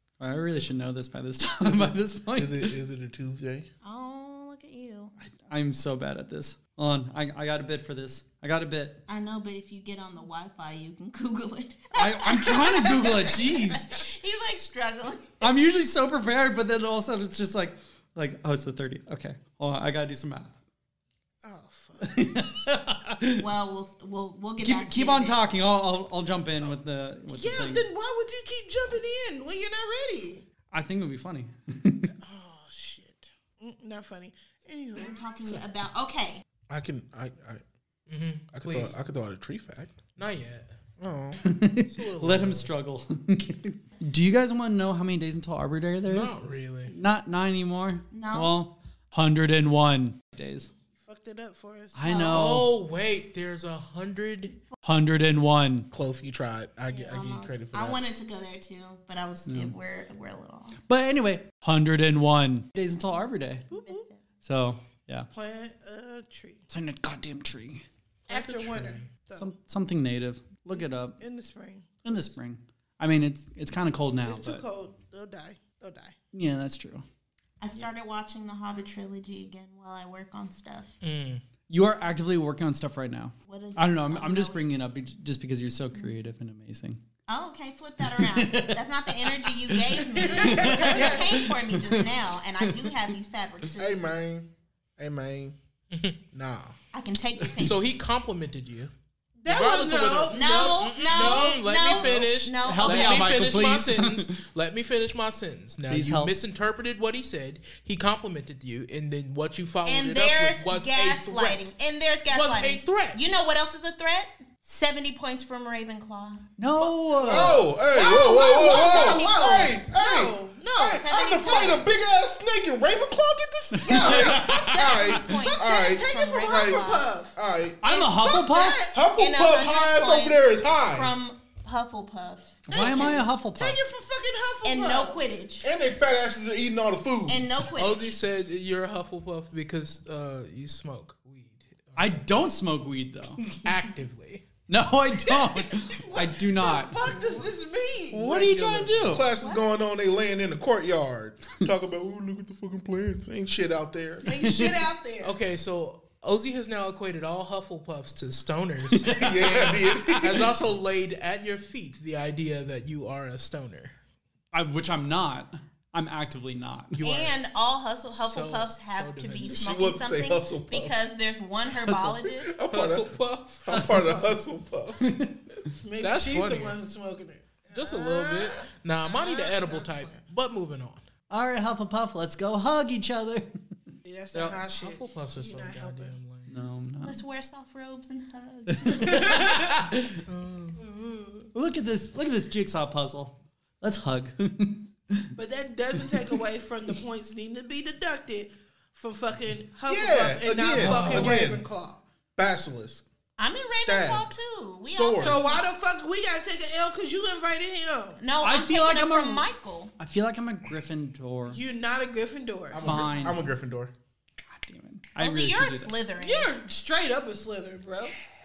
I really should know this by this time. By this point, Is it is it a Tuesday? Oh, look at you. I'm so bad at this. Hold on, I, I got a bit for this. I got a bit. I know, but if you get on the Wi-Fi, you can Google it. I, I'm trying to Google it. Jeez, He's like struggling. I'm usually so prepared, but then all of a sudden it's just like, like oh, it's the 30th. Okay, hold on, I gotta do some math. Oh fuck. Well, we'll we'll we'll get back Keep to keep you on then. talking. I'll, I'll I'll jump in with the with yeah, the things. then why would you keep jumping in when you're not ready? I think it would be funny. Oh shit. Mm, not funny. Anywho. We're talking about okay. I can I I, hmm I could Please. throw, I could throw out a tree fact. Not yet. Oh, Let him struggle. do you guys want to know how many days until Arbor Day there is? Not really. Not nine anymore. No. Well, 101 days. Fucked it up for us. I know. Oh wait, there's a hundred. 101. close. You tried. I get I give you almost. credit for I that. wanted to go there too, but I was it- we're we're a little off. But anyway, 101 days until Arbor Day. Missed it. So, yeah. Plant a tree. It's in a goddamn tree. After winter. So, Some, something native. Look it up. in the spring. In the spring. I mean, it's it's kind of cold now, It's too but cold. They'll die. They'll die. yeah, that's true. I started watching the Hobbit trilogy again while I work on stuff. Mm. You are actively working on stuff right now. What is? I don't it know. I'm, called? I'm just Noe- bringing it up be- just because you're so creative and amazing. Oh, okay, flip that around. That's not the energy you gave me. Because you came for me just now, and I do have these fabrics. Hey too. man, hey man, nah. I can take the pink. So he complimented you. That was Regardless of no. whether- no, no, Mm-mm, no. Let me finish. No, Help let me okay. me out, Michael, finish my please. sentence. Let me finish my sentence. Now Please you help. misinterpreted what he said. He complimented you, and then what you followed And it up there's with was a gaslighting. threat. And there's gaslighting. Was a threat. You know what else is a threat? Seventy points from Ravenclaw. No. Oh, hey, whoa, Whoa, whoa, whoa, whoa, whoa, hey, hey. whoa. No, Hey, no. I'm the fight a big ass snake and Ravenclaw get this. All right, fuck that. All Points. Take right, it from Right. Hufflepuff. all right. I'm a Fuck Hufflepuff. that. Hufflepuff And a hundred high ass points over there is high, From Hufflepuff. Why am I a Take Hufflepuff? it from fucking Hufflepuff. And no Quidditch. and they fat asses are eating all the food. And no Quidditch. Ozzy said you're a Hufflepuff because uh, you smoke weed uh, I don't smoke weed though. actively. No, I don't. I do not. What does this mean? What are you trying to do? Class is going on. They laying in the courtyard, talk about, "Ooh, look at the fucking plants. Ain't shit out there." Ain't shit out there. Okay, so Ozzy has now equated all Hufflepuffs to stoners. yeah, I did. has also laid at your feet the idea that you are a stoner. I, which I'm not. I'm actively not. You are And all hustle So- Hufflepuffs so have to be demented. She smoking wouldn't say something hustle puff. because there's one herbologist. I'm part of, Hufflepuff. I'm part of Hufflepuff. Maybe That's she's funny. the one who's smoking it. Just a little bit. Nah, Monty the edible type. But moving on. All right, Hufflepuff, let's go hug each other. Yeah, that's some hot shit. Hufflepuffs are so You're not helping. goddamn lame. No, I'm not. Let's wear soft robes and hug. Look at this. Look at this jigsaw puzzle. Let's hug. But that doesn't take away from the points needing to be deducted from fucking Hufflepuff Yeah, and not again, fucking again. Ravenclaw. Basilisk. I'm in Ravenclaw Stabbed. too. We Sword. all So why the fuck we gotta take an L because you invited him? no. I I'm feel like taking it I'm a- from Michael. I feel like I'm a Gryffindor. You're not a Gryffindor. I'm Fine. A Gryff- I'm a Gryffindor. God damn it. I Oh, so really you're a should do that. Slytherin. You're straight up a Slytherin, bro.